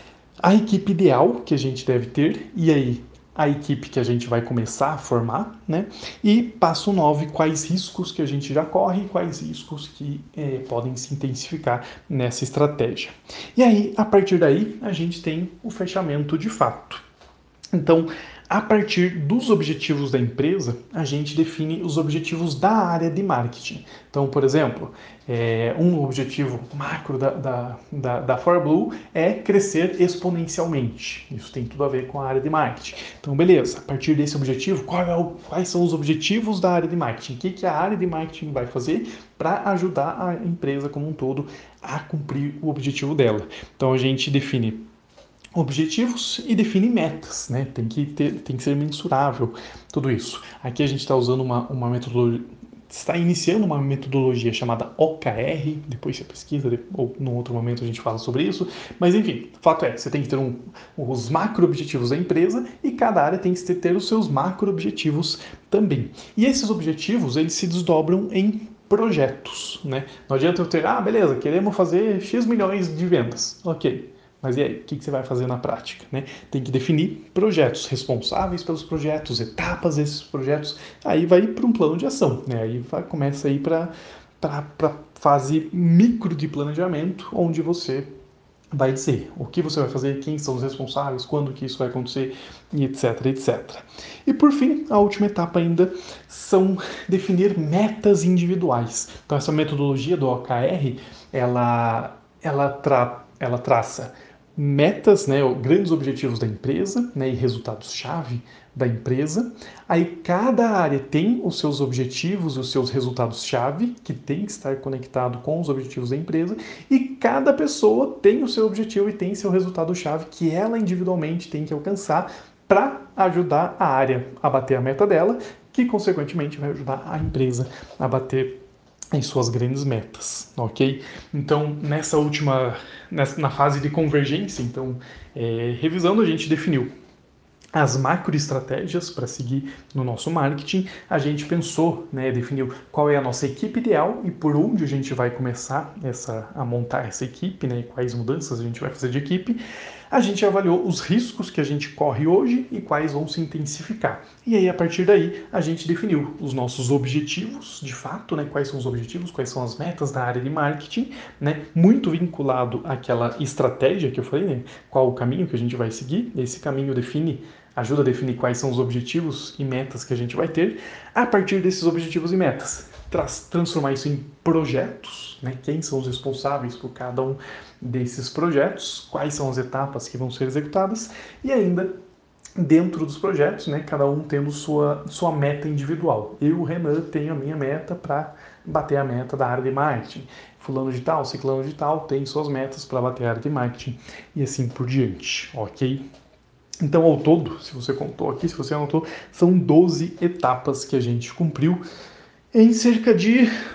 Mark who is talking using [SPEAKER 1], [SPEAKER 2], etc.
[SPEAKER 1] A equipe ideal que a gente deve ter, e aí a equipe que a gente vai começar a formar, né? E passo 9, quais riscos que a gente já corre e quais riscos que é, podem se intensificar nessa estratégia. E aí, a partir daí, a gente tem o fechamento de fato. Então, a partir dos objetivos da empresa, a gente define os objetivos da área de marketing. Então, por exemplo, é, um objetivo macro da, da, da, da ForBlue é crescer exponencialmente. Isso tem tudo a ver com a área de marketing. Então, beleza, a partir desse objetivo, é o, quais são os objetivos da área de marketing? O que, que a área de marketing vai fazer para ajudar a empresa como um todo a cumprir o objetivo dela? Então, a gente define objetivos e define metas, né? Tem que, ter, tem que ser mensurável tudo isso. Aqui a gente está usando uma, uma metodologia está iniciando uma metodologia chamada OKR, depois você pesquisa, ou num outro momento a gente fala sobre isso, mas enfim, o fato é, você tem que ter um, os macro-objetivos da empresa e cada área tem que ter os seus macro-objetivos também. E esses objetivos, eles se desdobram em projetos, né? Não adianta eu ter, ah, beleza, queremos fazer X milhões de vendas. Ok, mas e aí, o que, você vai fazer na prática? Né? Tem que definir projetos, responsáveis pelos projetos, etapas desses projetos. Aí vai para um plano de ação. Né? Aí vai, começa a ir para a fase micro de planejamento, onde você vai dizer o que você vai fazer, quem são os responsáveis, quando que isso vai acontecer, e etc, etc. E por fim, a última etapa ainda são definir metas individuais. Então essa metodologia do OKR, ela ela, tra, ela traça metas, né, grandes objetivos da empresa né, e resultados-chave da empresa. Aí cada área tem os seus objetivos, os seus resultados-chave, que tem que estar conectado com os objetivos da empresa, e cada pessoa tem o seu objetivo e tem seu resultado-chave que ela individualmente tem que alcançar para ajudar a área a bater a meta dela, que consequentemente vai ajudar a empresa a bater em suas grandes metas, ok? Então, nessa última, nessa, na fase de convergência, então, é, revisando, a gente definiu as macroestratégias para seguir no nosso marketing, a gente pensou, né, definiu qual é a nossa equipe ideal e por onde a gente vai começar essa, a montar essa equipe, né, quais mudanças a gente vai fazer de equipe. A gente avaliou os riscos que a gente corre hoje e quais vão se intensificar. E aí, a partir daí, a gente definiu os nossos objetivos, de fato, né, quais são os objetivos, quais são as metas da área de marketing, né, muito vinculado àquela estratégia que eu falei, né, qual o caminho que a gente vai seguir. Esse caminho define ajuda a definir quais são os objetivos e metas que a gente vai ter. A partir desses objetivos e metas, transformar isso em projetos, né? quem são os responsáveis por cada um desses projetos, quais são as etapas que vão ser executadas e ainda dentro dos projetos, né, cada um tendo sua, sua meta individual. Eu, Renan, tenho a minha meta para bater a meta da área de marketing. Fulano de tal, ciclano de tal tem suas metas para bater a área de marketing e assim por diante, ok? Então, ao todo, se você contou aqui, se você anotou, são 12 etapas que a gente cumpriu em cerca de